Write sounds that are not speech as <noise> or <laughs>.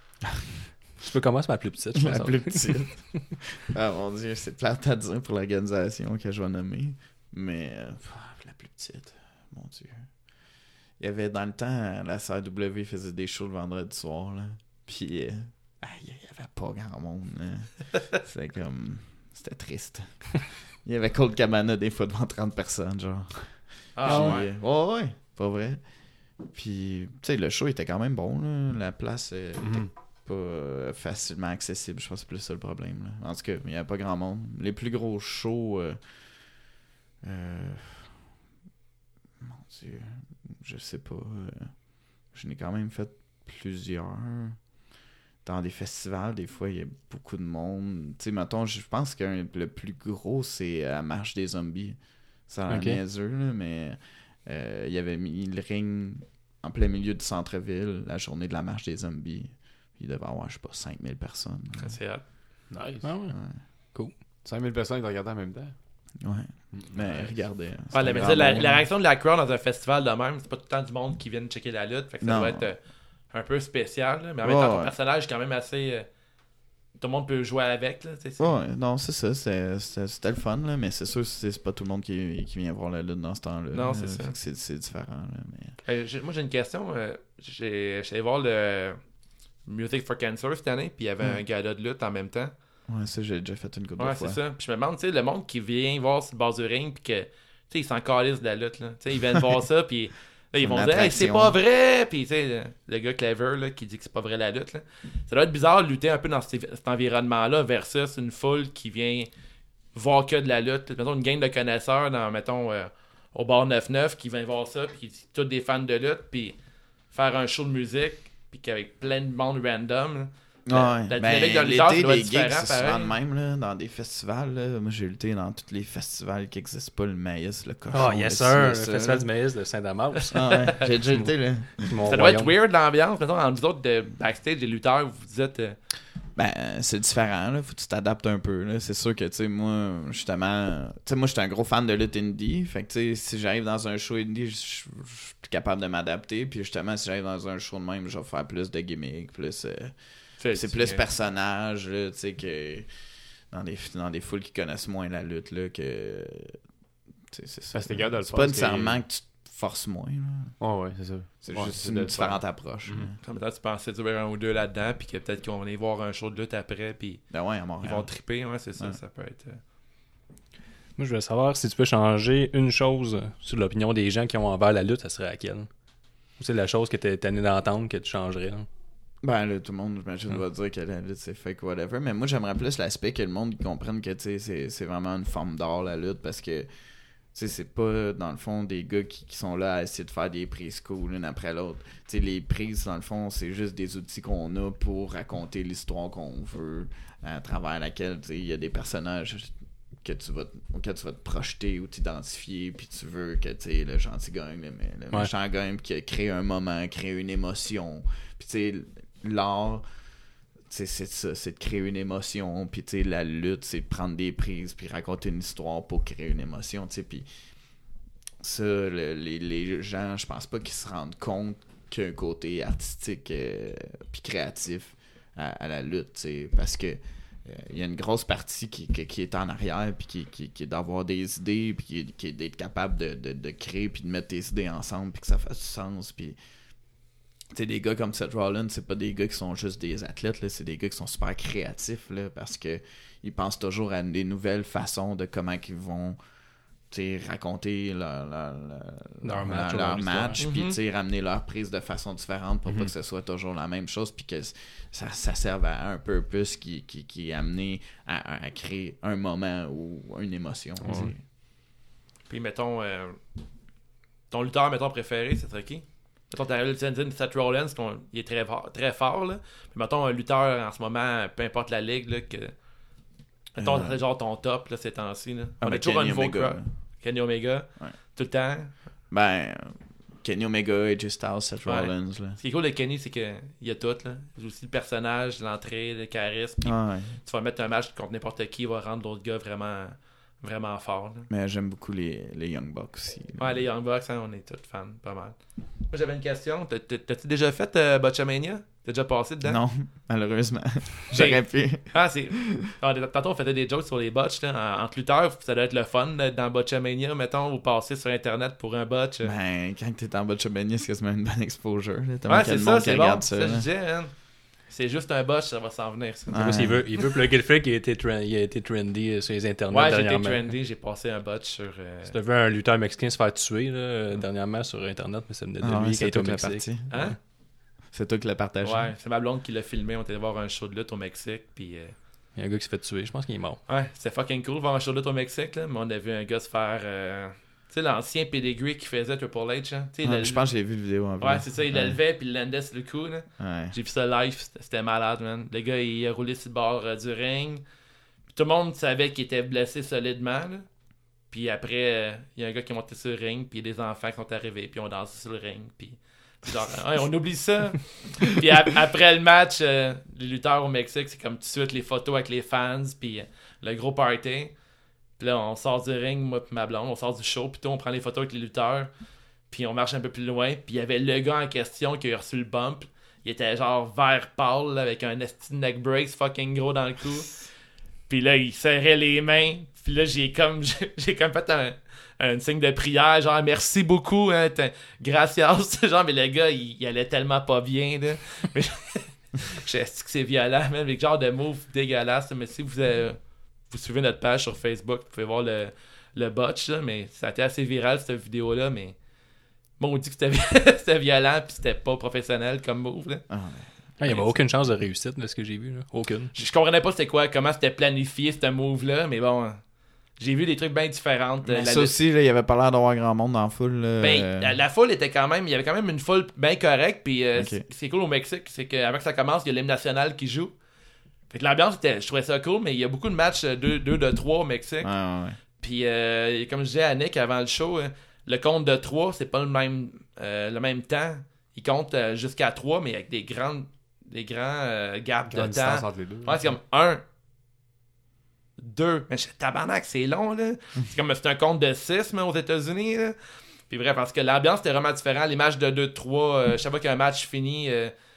<laughs> Je peux commencer par la plus petite, je. La plus petite. <laughs> ah mon dieu, c'est plate à dire pour l'organisation que je vais nommer. Mais euh, la plus petite, mon dieu. Il y avait dans le temps, la CRW faisait des shows le vendredi soir. Là. Puis, euh, aïe, y avait pas grand monde. <laughs> C'était comme. C'était triste. Il y avait Cold Cabana des fois devant 30 personnes, genre. Ah, Puis, ouais. euh, ouais, ouais, pas vrai. Puis, tu sais, le show était quand même bon, là. La place euh, était Mhm. pas euh, facilement accessible. Je pense que c'est plus ça le problème. là. En tout cas, il n'y avait pas grand monde. Les plus gros shows. euh, euh, mon Dieu. Je sais pas. je n'ai quand même fait plusieurs. Dans des festivals, des fois, il y a beaucoup de monde. Tu sais, mettons, je pense que le plus gros, c'est la Marche des Zombies. Ça a l'air Ok. niaiseux, là, mais euh, il y avait mis le ring en plein milieu du centre-ville, la journée de la Marche des Zombies. Il devait y avoir, je sais pas, 5000 personnes. C'est hot. Nice. Ah ouais. Ouais. 5000 personnes qui te regardent en même temps. Ouais. Mais Nice. regardez. Ouais, la, mais grand tu sais, la, la réaction de la crowd dans un festival de même, c'est pas tout le temps du monde qui vient checker la lutte. Fait que ça Non. doit être euh, un peu spécial. là. Mais en même temps, ton personnage est quand même assez. euh, tout le monde peut jouer avec. Là, c'est- Ouais, non, c'est ça. c'est- C'était le fun, là, mais c'est sûr que c'est pas tout le monde qui, qui vient voir la lutte dans ce temps-là. Non, c'est ça. C'est différent. Là, mais... Euh, moi, j'ai une question. euh, j'ai- J'allais voir le Music for Cancer cette année, puis il y avait Mm. un gala de lutte en même temps. Ouais, ça, j'ai déjà fait une couple Ouais, de fois. c'est ça. Puis je me demande, tu sais, le monde qui vient voir sur le bas du ring, puis que, tu sais, ils s'en calissent de la lutte, là. Tu sais, ils viennent <laughs> voir ça, puis là, ils vont dire, hey, c'est pas vrai! Puis, tu sais, le, le gars clever, là, qui dit que c'est pas vrai la lutte, là. Ça doit être bizarre de lutter un peu dans cet, cet environnement-là versus une foule qui vient voir que de la lutte. Mettons, une gang de connaisseurs dans, mettons, euh, au bar 9-9 qui vient voir ça, puis qui dit tous des fans de lutte, puis faire un show de musique puis qu'avec plein de monde random. là. Ouais, La- ben, ça l'été, les gigs, c'est souvent de même, là, dans des festivals. Là. Moi, j'ai lutté dans tous les festivals qui n'existent pas, le maïs, le cochon. Ah, le yes sir, le Festival là. du maïs de Saint-Damas. Ah, ouais, j'ai déjà lutté, là. Ça doit être weird l'ambiance. Mettons, entre vous autres, de backstage, les lutteurs, vous vous dites. euh, Ben, c'est différent, là. Faut que tu t'adaptes un peu, là. C'est sûr que, tu sais, moi, justement... Tu sais, moi, j'étais un gros fan de lutte indie. Fait que, tu sais, si j'arrive dans un show indie, je je- je suis capable de m'adapter. Puis, justement, si j'arrive dans un show de même, je vais faire plus de gimmicks, plus... euh, c'est plus personnage, là, tu sais, que... Dans des, dans des foules qui connaissent moins la lutte, là, que... tu C'est pas nécessairement que tu te forces moins, là. Ouais, ouais, c'est ça. C'est Ouais, juste une différente faire. approche. Comme peut-être tu pensais durer un ou deux là-dedans, puis que peut-être qu'on va aller voir un show de lutte après, puis Ben ouais, ils vont triper. Ouais, c'est ça. Ouais. Ça peut être. euh, Moi, je voulais savoir si tu peux changer une chose sur l'opinion des gens qui ont envers la lutte, ça serait laquelle? Ou c'est la chose que t'es tanné d'entendre que tu changerais là? Ben là, tout le monde, j'imagine, Mm. va dire que la lutte c'est fake whatever. Mais moi, j'aimerais plus l'aspect que le monde comprenne que tu sais, c'est vraiment une forme d'art la lutte parce que tu sais, c'est pas dans le fond des gars qui, qui sont là à essayer de faire des prises cool l'une après l'autre. Tu sais, les prises, dans le fond, c'est juste des outils qu'on a pour raconter l'histoire qu'on veut, à travers laquelle tu sais, il y a des personnages que tu vas, auxquels tu vas te projeter ou t'identifier, puis tu veux que tu le gentil gagne, le, le Ouais. méchant gagne, puis qu'il crée un moment, crée une émotion. Puis tu sais, l'art, c'est ça, c'est de créer une émotion. Puis la lutte, c'est de prendre des prises, puis raconter une histoire pour créer une émotion, tu. Puis ça, le- les, les gens, je pense pas qu'ils se rendent compte qu'il y a un côté artistique euh, puis créatif à, la lutte, tu sais, parce que euh, il y a une grosse partie qui, qui, est en arrière, puis qui, qui, qui est d'avoir des idées, puis qui, est- d'être capable de, de, créer, puis de mettre tes idées ensemble, puis que ça fasse du sens, puis sais, des gars comme Seth Rollins, c'est pas des gars qui sont juste des athlètes, là, c'est des gars qui sont super créatifs, là, parce que ils pensent toujours à des nouvelles façons de comment ils vont raconter leur, leur, leur, Leur match leur leur histoire. match, puis Mhm. ramener leur prise de façon différente pour pas Mhm. que ce soit toujours la même chose, puis que ça, ça serve à un purpose qui, qui, qui est amené à, créer un moment ou une émotion. Puis mettons, euh, ton lutteur, mettons, préféré, c'est qui? Mettons, t'arrives dire Seth Rollins, il est très fort, très fort, là. Puis mettons, un lutteur en ce moment, peu importe la ligue, là, que. Mettons, Euh. c'est genre ton top, là, ces temps-ci, là. Ah, On a toujours un nouveau Omega. Kenny Omega. Ouais. Tout le temps. Ben, Kenny Omega, AJ Styles, Seth Ouais. Rollins, là. Ce qui est cool de Kenny, c'est qu'il y a tout, là. Il y a aussi le personnage, l'entrée, le charisme. Puis Ah ouais. tu vas mettre un match contre n'importe qui, il va rendre l'autre gars vraiment, vraiment fort, là. Mais j'aime beaucoup les, les Young Bucks aussi. là. Ouais, les Young Bucks, hein, on est tous fans, pas mal. Moi, j'avais une question. T'as- t'as- T'as-tu déjà fait euh, Botchamania? T'as déjà passé dedans? Non, <laughs> malheureusement. <laughs> J'aurais pu. Ah, c'est. Ah, Tantôt, on faisait des jokes sur les botches, là. En- Entre lutteurs, ça doit être le fun d'être dans Botchamania, mettons, ou passer sur Internet pour un botch. Ben, quand t'es en Botchamania, c'est quasiment une bonne exposure. T'as ouais, c'est ça, c'est bon. Ça, je disais, hein. C'est juste un botch, ça va s'en venir, ça. Ouais. Parce qu'il veut, il veut plugger le fait qu'il a été, tren- il a été trendy euh, sur les internets Ouais, j'étais dernièrement. trendy, j'ai passé un botch sur. euh, Si t'as vu un lutteur mexicain se faire tuer là, euh, dernièrement sur internet, mais ça venait de Ah, lui qui c'est est toi au Mexique. parti. Hein? C'est toi qui l'as partagé. Ouais, c'est ma blonde qui l'a filmé. On était voir un show de lutte au Mexique, puis. euh, Il y a un gars qui s'est fait tuer, je pense qu'il est mort. Ouais, c'était fucking cool voir un show de lutte au Mexique, là. Mais on a vu un gars se faire. euh, Tu sais, l'ancien pedigree qui faisait Triple H, hein. Ah, je pense que j'ai vu le vidéo en vrai. Ouais, c'est ça, il le levait puis il l'endait sur le coup, là. Ouais. J'ai vu ça live, c'était malade, man. Le gars, il a roulé sur le bord euh, du ring. Puis tout le monde savait qu'il était blessé solidement, là. Puis après, euh, il y a un gars qui est monté sur le ring, puis des enfants qui sont arrivés, puis on dansé sur le ring, puis... genre, Ouais, on oublie ça. <laughs> puis ap- après le match, euh, les lutteurs au Mexique, c'est comme tout de suite les photos avec les fans, puis euh, le gros party. Puis là, on sort du ring, moi puis ma blonde, on sort du show, puis tout, on prend les photos avec les lutteurs, puis on marche un peu plus loin, puis il y avait le gars en question qui a reçu le bump. Il était genre vert pâle, là, avec un esti neck brace fucking gros dans le cou. Puis là, il serrait les mains. Puis là, j'ai comme, <laughs> j'ai comme fait un, un signe de prière, genre merci beaucoup, hein, gracias. <laughs> genre, mais le gars, il, allait tellement pas bien, là. <laughs> Mais je que c'est violent, même, avec genre de move dégueulasse. Mais si vous, euh, vous suivez notre page sur Facebook, vous pouvez voir le, le botch, là, mais ça a été assez viral, cette vidéo-là, mais. Bon, on dit que <laughs> c'était violent puis c'était pas professionnel comme move. Là. Ah, ouais. Ah, il n'y avait aucune chance de réussite de ce que j'ai vu. Là. Aucune. Je, je comprenais pas c'était quoi, comment c'était planifié ce move-là, mais bon, J'ai vu des trucs bien différents. Mais Euh, la ça aussi, là, il avait pas l'air d'avoir grand monde dans la foule. là. Ben, Euh, la, la foule était quand même, il y avait quand même une foule bien correcte. Puis euh, Ok. c- c'est cool au Mexique, c'est qu'avant que ça commence, il y a l'hymne national qui joue. Fait que l'ambiance était, je trouvais ça cool, mais il y a beaucoup de matchs 2 de 3 au Mexique. ouais, ouais. Puis euh, comme je disais à Nick avant le show, euh, le compte de 3, c'est pas le même, euh, le même temps. Il compte euh, jusqu'à 3, mais avec des grandes, des grands euh, gaps de temps. entre les deux. Ouais, c'est comme 1, 2. Mais je- tabarnak, c'est long, là. C'est comme c'est un compte de 6, mais aux États-Unis, là. Puis bref, parce que l'ambiance était vraiment différente. Les matchs de 2-3, euh, chaque fois qu'un match finit,